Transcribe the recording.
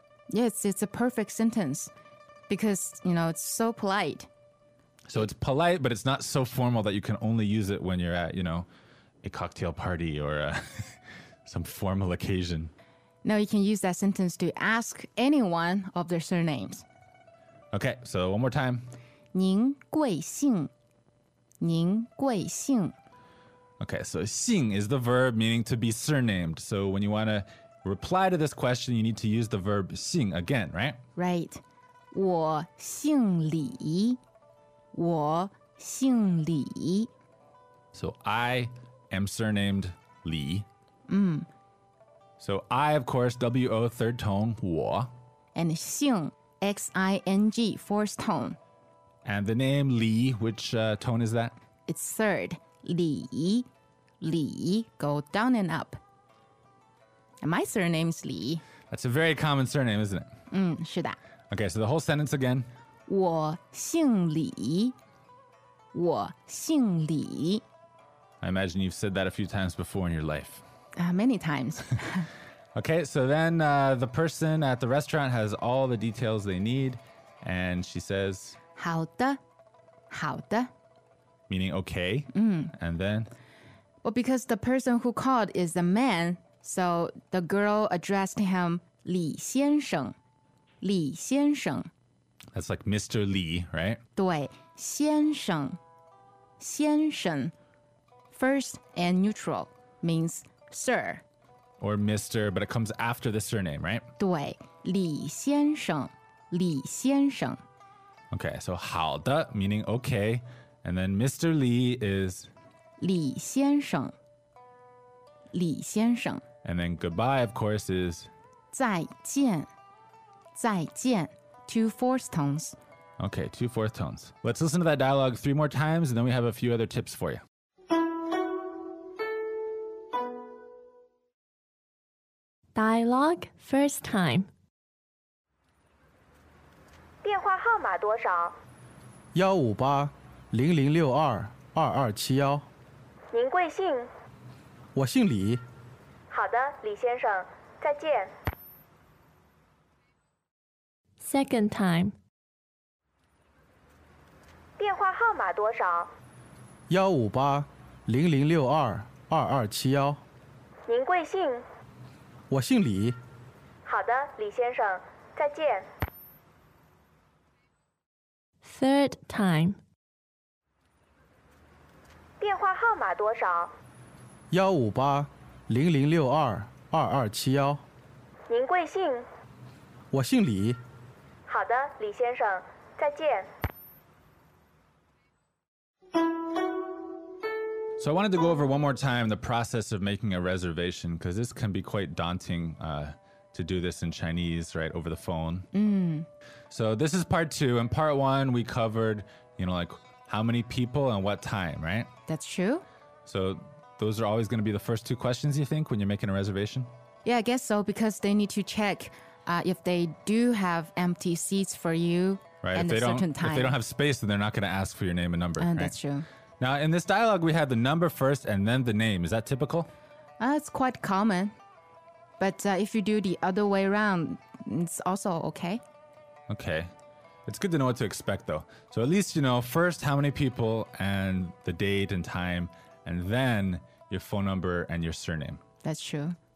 Yes, it's a perfect sentence because, you know, it's so polite. So it's polite, but it's not so formal that you can only use it when you're at, you know, a cocktail party or uh some formal occasion. Now you can use that sentence to ask anyone of their surnames. Okay, so one more time. 您贵姓？您贵姓？ Okay, so xing is the verb meaning to be surnamed. So when you want to reply to this question, you need to use the verb xing again, right? Right. 我姓李，我姓李， So I am surnamed Li. So I, of course, W O third tone, 我, and 姓 X I N G fourth tone. and the name Li. Which uh, tone is that? It's third. 李李 go down and up. And my surname's 李。 That's a very common surname, isn't it? 嗯，是的， Okay, so the whole sentence again. 我姓李，我姓李。 I imagine you've said that a few times before in your life. Uh, many times. Okay, so then uh, the person at the restaurant has all the details they need, and she says, 好的，好的。 meaning okay. And then, Well, because the person who called is a man, so the girl addressed him 李先生，李先生。 that's like Mr. Li, right? 对，先生，先生。First and neutral means sir. Or Mr., but it comes after the surname, right? 对，李先生，李先生。 Okay, so 好的 meaning okay, and then Mr. Lee is, 李先生，李先生， and then goodbye, of course, is 再见，再见。Two fourth tones. okay. Two fourth tones. Let's listen to that dialogue three more times, and then we have a few other tips for you. ，Dialogue first time，电话号码多少？幺五八零零六二二二七幺。您贵姓？我姓李，好的，李先生，再见。 second time，电话号码多少？幺五八零零六二二二七幺。您贵姓？我姓李，好的，李先生，再见。 third time，电话号码多少？幺五八零零六二二二七幺。您贵姓？我姓李。好的，李先生，再见。 So I wanted to go over one more time the process of making a reservation because this can be quite daunting uh, to do this in Chinese, right, over the phone. So this is part two. In part one, we covered, you know, like how many people and what time, right? That's true. So those are always going to be the first two questions you think when you're making a reservation. Yeah, I guess so because they need to check uh, if they do have empty seats for you Right. at if they a don't certain time. if they don't have space, then they're not going to ask for your name and number. Uh, right? That's true. Now in this dialogue, we had the number first and then the name. Is that typical? Uh, it's quite common. But uh, if you do the other way around, it's also okay. Okay. It's good to know what to expect though. So at least you know first how many people and the date and time and then your phone number and your surname. That's true.